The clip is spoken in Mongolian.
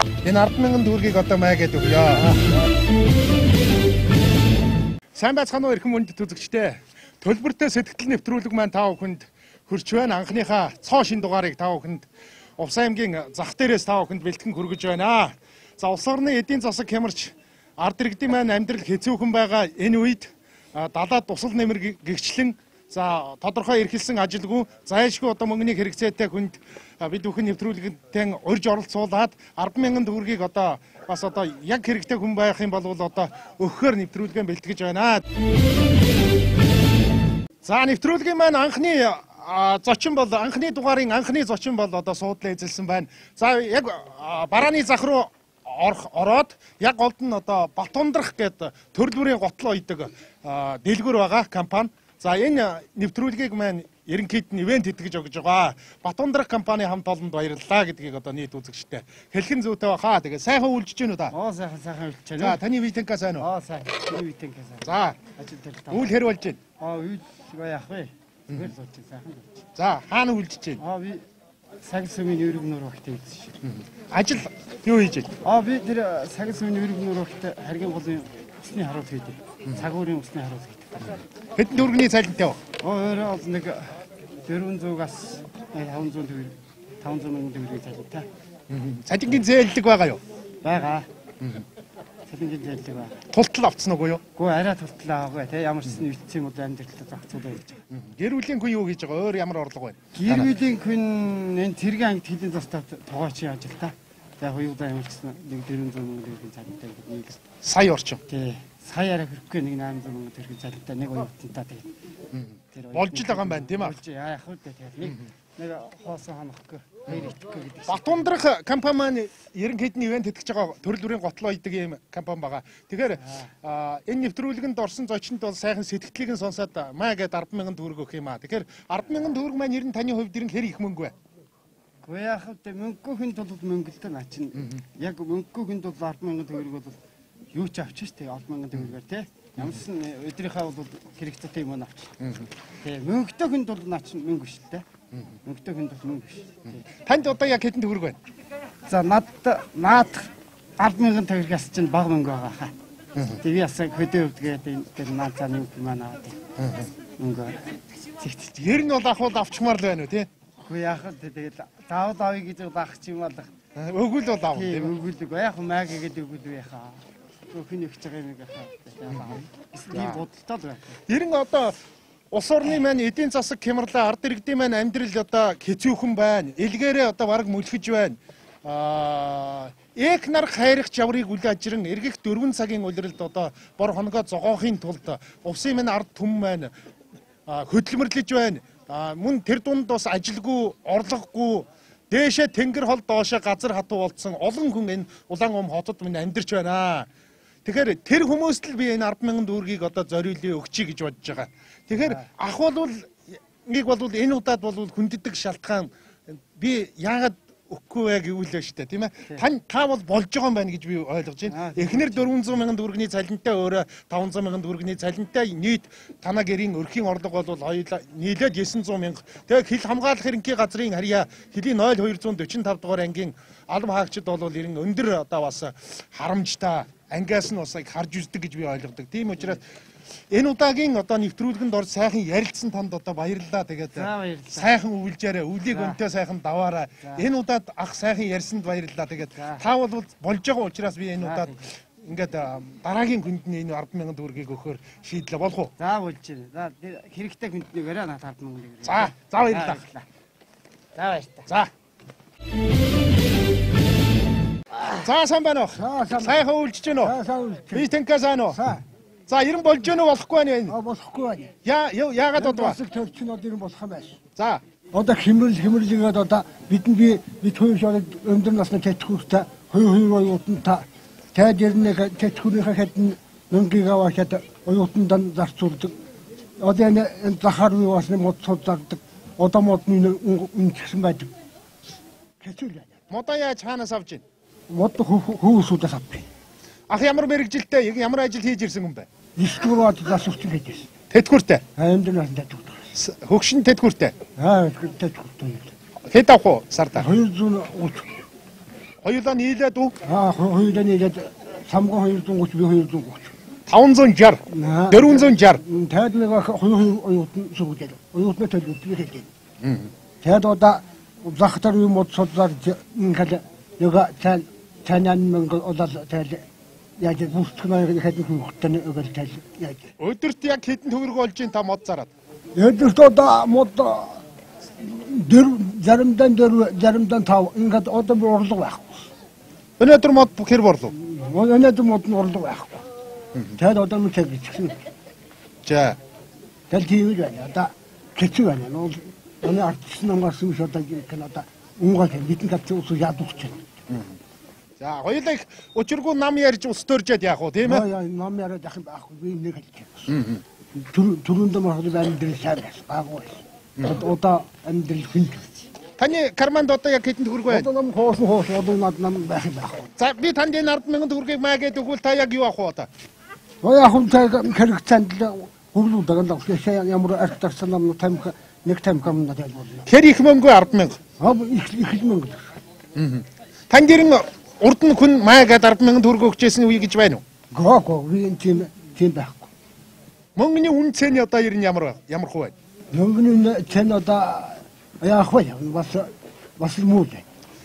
Энэ 100000 төгрөгийг одоо маягаад өгье. Сайн байцгаана уу эрхэм үндэт үзэгчдээ. Төлбөртэй сэтгэл нэвтрүүлэг маань та бүхэнд хүрч байна. Анхныхаа цоо шин дугаарыг та бүхэнд Увс аймгийн зах дээрээс та бүхэнд бэлтгэн хүргэж байна. За улс орны эдийн засаг хямарч ард иргэдийн маань амьдрал хэцүүхэн байгаа энэ үед далаад тусал нэмэр гэгчлэн за тодорхой эрхэлсэн ажилгүй зайлшгүй одоо мөнгөний хэрэгцээтэй хүнд бид бүхэн нэвтрүүлэгтэн урьж оролцуулаад 100000 төгрөгийг одоо бас одоо яг хэрэгтэй хүн байх юм бол одоо өгөхөөр нэвтрүүлгээ бэлтгэж байна. За нэвтрүүлгийн маань анхны зочин бол анхны дугаарын анхны зочин бол одоо суудлаа эзэлсэн байна. За яг барааны зах руу ороод яг голд нь одоо Батундрах гэдэг төрөл бүрийн готлоо идэг дэлгүр байгаа компани. За энэ нэвтрүүлгийг маань ерөнхийд нь ивент хийтгэж өгж байгаа. Батундрах компани хамт олонд баярлалаа гэдгийг одоо нийт үзэгчтэй хэлхэн зүйтэй баха. Тэгээ сайхан үйлчж гэнэ үү та? Оо сайхан сайхан үйлчж байна. За таны витенка сайн уу? Аа сайн. Би витенка сайн. За ажил дээр та. Үйл хэр болж байна? Аа үйл яах вэ? Зүгээр л болж сайхан. За хаана үлдэж байна? Би сагс сүмийн өрөг нөр багт хэлсэн шүү. Ажил юу хийж байна? Аа би тэр сагс сүмийн өрөг нөр багт харгийн голын усны харуулт хийдэг. Цагуурын усны харуулт хийдэг. Хэдэн дөрвний цалинтай вэ? Өөрөө бол нэг 400-аас 500 төгрөг 500 мянган төгрөгийн цалинтай. Цалингийн зээлдэг байгаа юу? Байгаа цалингийн зээлдэг байна. Тултал авцсан уу юу? Гүү арай тултал аваагүй те ямар ч юм уу амьдралаа зохицуулаа гэж байгаа. Гэр бүлийн хүн юу хийж байгаа? Өөр ямар орлого байна? Гэр бүлийн хүн энэ тэргийн ангид хэдийн тустай тогооч яаж л та. Юу даа юмчсан нэг 400 мянган төгрөгийн цалинтай нэг л сая орчим. Тий. Сая арай хөрөхгүй нэг 800 мянган төгрөгийн цалинтай нэг оюутантай тэгээд. Болж л байгаа юм байна тийм аа. Яг хөө тэгээд нэг нэг хоосон ханахгүй хоёр итгэхгүй гэдэг. Батундрах компани маань ерөнхийд нь ивент хийгдэж байгаа төрөл бүрийн готлоо идэг юм компани байгаа. Тэгэхээр энэ нэвтрүүлгэнд орсон зочинд бол сайхан сэтгэлийг нь сонсоод маа гээд 100000 төгрөг өгөх юм аа. Тэгэхээр 100000 төгрөг маань ер нь таны хувьд ер нь хэр их мөнгө вэ? Гэхдээ яах вэ? Мөнгөгүй хүн тулд мөнгө л наа чинь. Яг мөнгөгүй хүн тулд 100000 төгрөг бол юу ч авчих штэ 100000 төгрөгөөр тий. Ямар ч өдрийнхаа бол хэрэгцээтэй юм авчих. Тий. Мөнгөтэй хүн тулд наа чинь мөнгө дээ. Мөнгөтэй хүн бол мөнгө биш. Танд одоо яг хэдэн төгрөг байна? За надад наад 100000 төгрөгөөс чинь бага мөнгө байгаа хаа. Тэг би ясаа хөдөө өвдгээд энэ наад цааны юм маань аваад. Мөнгө. Ер нь бол ахвал авчмаар л байна уу тий? Үгүй яах вэ тэгэл давд авъя гэж баг чи юм бол өгөл бол аав тийм өгүүлэг яг маяг гэдэг өгөл байхаа. Өхөн өгч байгаа юм яхаа. Ийм бодолтой л байна. Ер нь одоо Улс орны маань эдийн засаг хямрлаа, ард иргэдийн маань амьдрал одоо хэцүүхэн байна. Илгээрээ одоо бараг мүлхэж байна. Аа, эк нар хайрах жаврыг үл ажиран эргэх 4 цагийн улиралд одоо бор хоногоо зогоохын тулд увсын минь ард түмэн маань хөдөлмөрлөж байна. Мөн тэр дунд бас ажилгүй, орлогогүй дээшээ тэнгэр хол доошоо газар хатуу болцсон олон хүн энэ улаан ум хотод минь амьдарч байна. Тэгэхээр тэр хүмүүст л би энэ 100000 төгрөгийг одоо зориулъя өгчий гэж бодож байгаа. Тэгэхээр ах бол нэг бол энэ удаад бол хүнддэг шалтгаан би яагаад өгөхгүй вэ гэвэл дээ тийм ээ. Тань та бол болж байгаа юм байна гэж би ойлгож байна. Эхнэр 400 мянган төгрөгийн цалинтай өөрөө 500 мянган төгрөгийн цалинтай нийт танаа гэрийн өрхийн орлого бол хоёулаа нийлээд 900 мянга. Тэгээ хил хамгаалах ерөнхий газрын харьяа хэлийн 0245 дугаар ангийн албан хаагчид бол ерэн өндөр одоо бас харамжтай ангиас нь бас харж үздэг гэж би ойлгодог. Тийм учраас энэ удаагийн одоо нэвтрүүлгэнд орж сайхан ярилцсан танд одоо баярлалаа. Тэгээд сайхан өвлжээрээ өвлийг өнтөө сайхан даваараа. Энэ удаад ах сайхан ярьсанд баярлалаа. Тэгээд та бол болж байгаа учраас би энэ удаад ингээд дараагийн хүндний энэ 100000 төгрөгийг өгөхөөр шийдлээ болох уу? За болж байна. За хэрэгтэй хүнднийг өрөө над 100000 төгрөг. За, за баярлалаа. За баярлалаа. За. За сайн байна уу? Сайхан үйлчж гэнэ үү? Би тэнkä сайн уу? За ерэн болж гэнэ үү болохгүй байна? Аа болохгүй байна. Яа яагаад бодваа? Бас төрчин од ерэн болох юм байна. За. Одоо химрэл химрэлгээд одоо бидний би бид хоёр шород өндөр насны тэтгэвчтэй хоёр хоёр оюутантай таад ернэг тэтгэврийнхаа хэдэн мөнгөийг аваад оюутандан зарцуулдаг. Одоо энэ захар уу бас нэг мод судагдаг. Одоо модны үнчихсэн байдаг. Хэцүү л байна. Модоо яаж хаанаас авч ийн? Мод хөөсүүдээс авчих. Ах ямар мэрэгжилтэй ямар ажил хийж ирсэн юм бэ? Ишгүүр бод засварчин гэж байсан. Тэтгэвртэй. Аймдрын татвар. С- Хөгшин тэтгэвртэй. Аа татвар. Хэд авах уу сарда? 230. Хоёулаа нийлээд үү? Аа хоёулаа нийлээд самгон 230 би 230. 560, Аа 460. тайдныг хоёр оюутан сүргэж. Оюутны төлөвт би хэлдэг. Тэгээд одоо захтар юм уу судлаар ингээд яг мөнгө олол тэгэл яаж бүсгнээр хэдэн хүүхдтэй өгөл тэл яаж. Өдөрт яг хэдэн төгрөг болж ин та мод зараад? Эдгэрт одоо мод дэр заримдан дэр заримдан тав ингээд одоо би урлаг байхгүй. Өнөөдөр мод хэр борлоо? Өнөөдөр мод нь урлаг байхгүй. Тэгээд одоо мөн цаг бичсэн. За. Тэгэл тийм л байна. Одоо хэцүү байна. Нуу оны артист намгаас үш одоо гэх нь одоо унгаа бидний капч ус ядууч. За, хоёулаа их учиргүй нам ярьж ус төржээд яах вэ, тийм ээ? нам яриад ах байхгүй би нэг. Түр түрүүндээ махад амьдрал сайн байсан. Баггүй. Одоо амьдрал хүнд. Таны карманд одоо яг хэдэн төгрөг байна? Одоо нам хоос хоос одоо над нам байх байхгүй. За, би танд энэ 100000 төгрөгийг маягээд өгвөл та яг юу авах вэ одоо? Ой ахын цаг хэрэгцээнд л авах. Ямар архитектор нам тамх нэг тамх юм надад болно. Тэр их мөнгө 100000. Аа их их мөнгө. Танд ирэн урд нь хүн маягаад 100000 төгрөг өгчээсэн үе гэж байна уу? Гоо гоо би тийм тийм байхгүй. Мөнгөний үн цэний одоо ер нь ямар ямар хөө байна? Мөнгөний цэн одоо яах вэ? Бас бас муу дээ.